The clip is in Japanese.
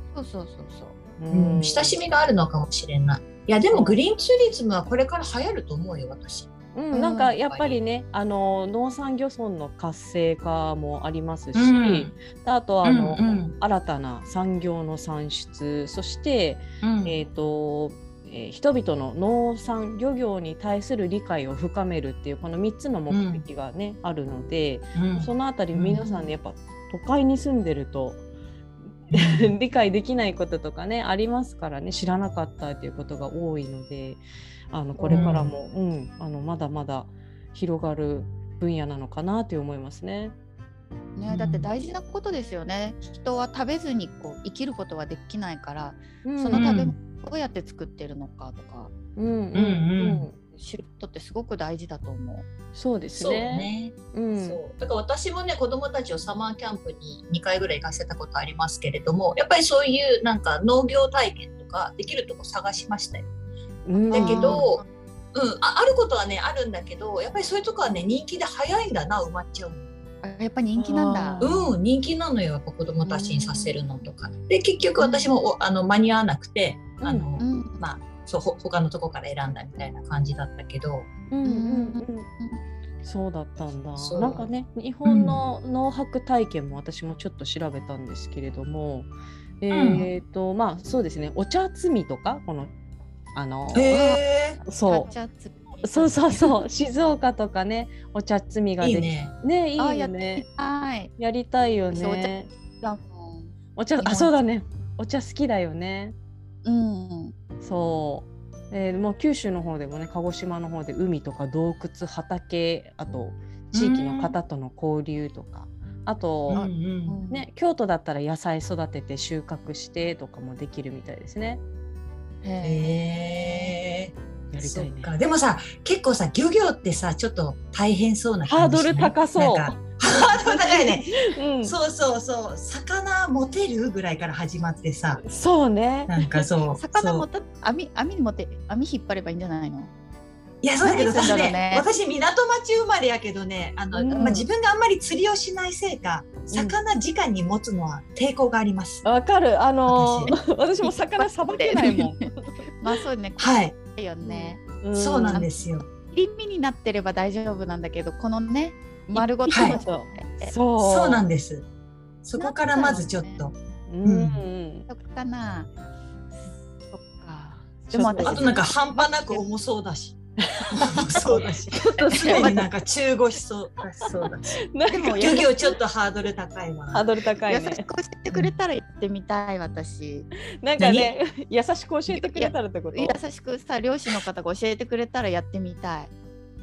そうそうそうそう。うん親しみがあるのかもしれないいやでもグリーンツーリズムはこれから流行ると思うよ私うん、なんかやっぱりねあの農産漁村の活性化もありますし、あとはあの、うん新たな産業の産出そして、うんえーとえー人々の農産漁業に対する理解を深めるっていうこの3つの目的がね、あるので、うんそのあたりうん皆さんねやっぱ都会に住んでると 理解できないこととかねありますからね知らなかったということが多いのであのこれからも、うんあのまだまだ広がる分野なのかなという思いますね。うね、んだって大事なことですよね。人は食べずにこう生きることはできないから、そのうん食べ物をどうやって作ってるのかとか、うんうんうんうん知ることってすごく大事だと思う。そうですそうね。ね、うんそうだから私もね子供たちをサマーキャンプに2回ぐらい行かせたことありますけれどもやっぱりそういうなんか農業体験とかできるとこ探しましたようんだけどうんああることはねあるんだけどやっぱりそういうとこはね人気で早いんだな埋まっちゃうのあやっぱ人気なんだあ。ーうん、人気なのよやっぱ子供たちにさせるのとか。で結局私もおあの間に合わなくてあの、うんまあそうほ他のとこから選んだみたいな感じだったけど、うんうんうんそうだったんだなんかね日本の農泊体験も私もちょっと調べたんですけれども、えっ、とまあそうですねお茶摘みとかこのあのへそ買っうちゃってそうそうそう 静岡とかねお茶摘みがいできいねね。いいあよやっねてみたい。やりたいよそうお茶ねだもん。お茶日本あそうだねお茶好きだよねうん。そう。えーもう九州の方でもね鹿児島の方で海とか洞窟畑あと地域の方との交流とかあうんうと、んね、京都だったら野菜育てて収穫してとかもできるみたいですね。へえ。へーやりたそいっね。かでもさ結構さ漁業ってさちょっと大変そうなハー感じドしないル高そう。なんかハードル高いね、 うん、そそうそうそう魚持てるぐらいから始まってさうね。なんかそ う魚持そうた網網持って網引っ張ればいいんじゃないの？いやそうだけど何すさんだろうねね私港町生まれやけどねあの、うんまあ、自分があんまり釣りをしないせいか魚直に持つのは抵抗があります、わかる。あのー私も魚さばけないもん。 まあそうね。はい、怖いよね。ん そうなんですよ切り身になってれば大丈夫なんだけど、このね丸ごと、はいそう。そうなんんですそこからまずちょっと、うんうん。そっかな。そっ か。ちでょっとうんも私あとなんか半端なく重そうだし重そうだしちょっと常になんか中腰そうだしそうだしなんでもか漁業ちょっとハードル高いハーわドル高優いしね。く教えてくれたら行ってみたい私。なんかね、 優しく教えてくれたらってこと優しくさ漁師の方が教えてくれたらやってみたい。